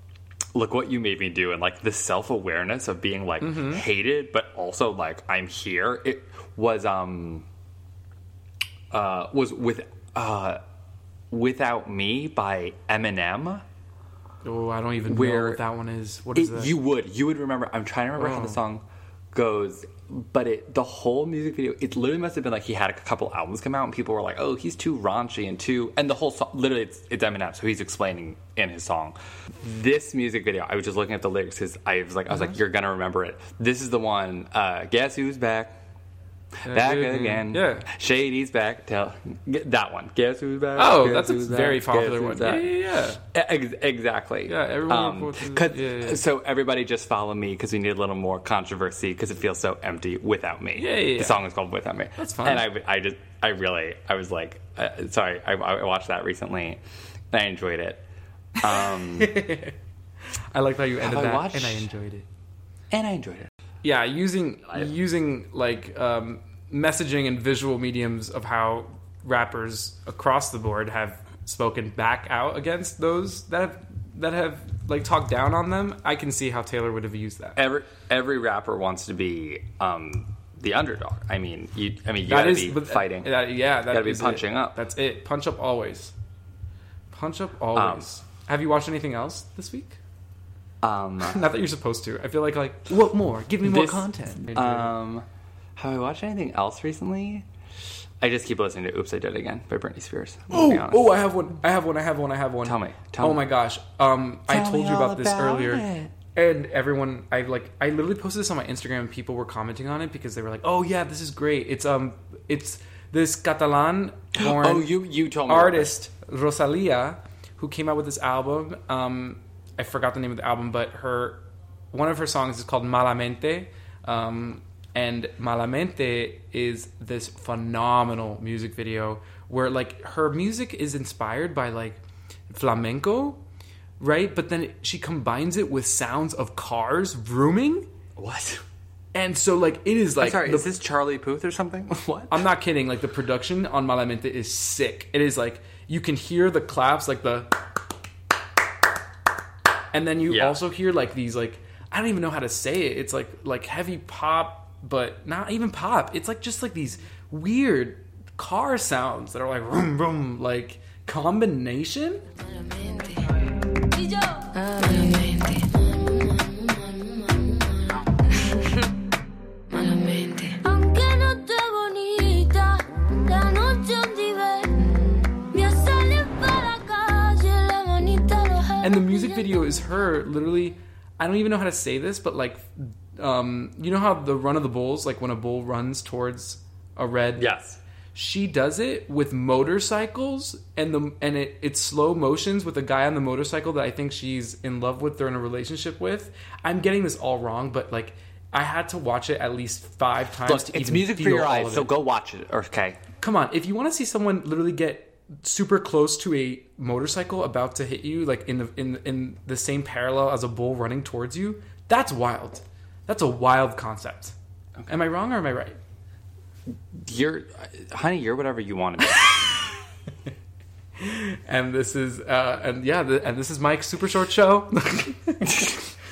look what you made me do and like the self-awareness of being like hated but also like i'm here it was um uh was with uh without me by eminem oh i don't even know Where- what that one is what It- is that you would you would remember i'm trying to remember how the Oh. song goes but it the whole music video it literally must have been like he had a couple albums come out and people were like oh he's too raunchy and too and the whole song literally it's, it's eminem so he's explaining in his song this music video i was just looking at the lyrics because i was like i was Uh-huh. like you're gonna remember it this is the one uh guess who's back back dude, again yeah. shady's back tell get that one guess who's back oh Guess that's a who's back? very Guess popular one who's yeah back? yeah, yeah. Ex- exactly. Yeah, everyone Um, reports it. 'cause- Yeah, yeah. So everybody just follow me because we need a little more controversy because it feels so empty without me. Yeah, yeah, yeah. The song is called "Without Me." That's fine. And I, I just, I really, I was like, uh, sorry, I, I watched that recently and I enjoyed it. Um, i liked how you ended I that watched- and i enjoyed it and I enjoyed it. yeah using using like um, messaging and visual mediums of how rappers across the board have spoken back out against those that have that have like talked down on them i can see how taylor would have used that Every every rapper wants to be um, the underdog. I mean, you, I mean, you That gotta is be but- fighting. that- yeah that Gotta be is punching it. up. that's it punch up always punch up always Have you watched anything else this week? Um, Not that you're supposed to. I feel like like what more? Give me more This- content. um, have I watched anything else recently? I just keep listening to "Oops, I Did It Again" by Britney Spears. I'm gonna be Oh, honest. oh, I have one. I have one. I have one. I have one. Tell me, tell oh me. my gosh. Um, I Tell told me you about all this about earlier. it. And everyone, I like, I literally posted this on my Instagram, and people were commenting on it because they were like, "Oh yeah, this is great." It's um, it's this Catalan born Oh, you you told me about artist Rosalia, who came out with this album. Um, I forgot the name of the album, but her one of her songs is called Malamente, um, and Malamente is this phenomenal music video where like her music is inspired by like flamenco, right? But then she combines it with sounds of cars vrooming, this. What? and so like it is like Sorry, the is this Charlie Puth or something? What? I'm not kidding. Like the production on Malamente is sick. It is like you can hear the claps, like the, and then you Yeah. also hear like these like I don't even know how to say it. It's like like heavy pop, but not even pop. It's like just like these weird car sounds that are like vroom vroom like combination. Aunque no esté bonita, la noche un nivel. Me a salir para la calle, la manita lo And the music video is her literally. I don't even know how to say this, but like, um, you know how the run of the bulls, like when a bull runs towards a red Yes. she does it with motorcycles and the and it, it's slow motions with a guy on the motorcycle that I think she's in love with or in a relationship with. I'm getting this all wrong, but like I had to watch it at least five times Look, to it's even music for feel your all eyes, of so it. go watch it. Okay. Come on, if you want to see someone literally get super close to a motorcycle about to hit you, like in the in in the same parallel as a bull running towards you, that's wild. That's a wild concept. Am I wrong or am I right? You're, honey, you're whatever you want to be. and this is uh, and yeah, th- and this is Mike's super short show. this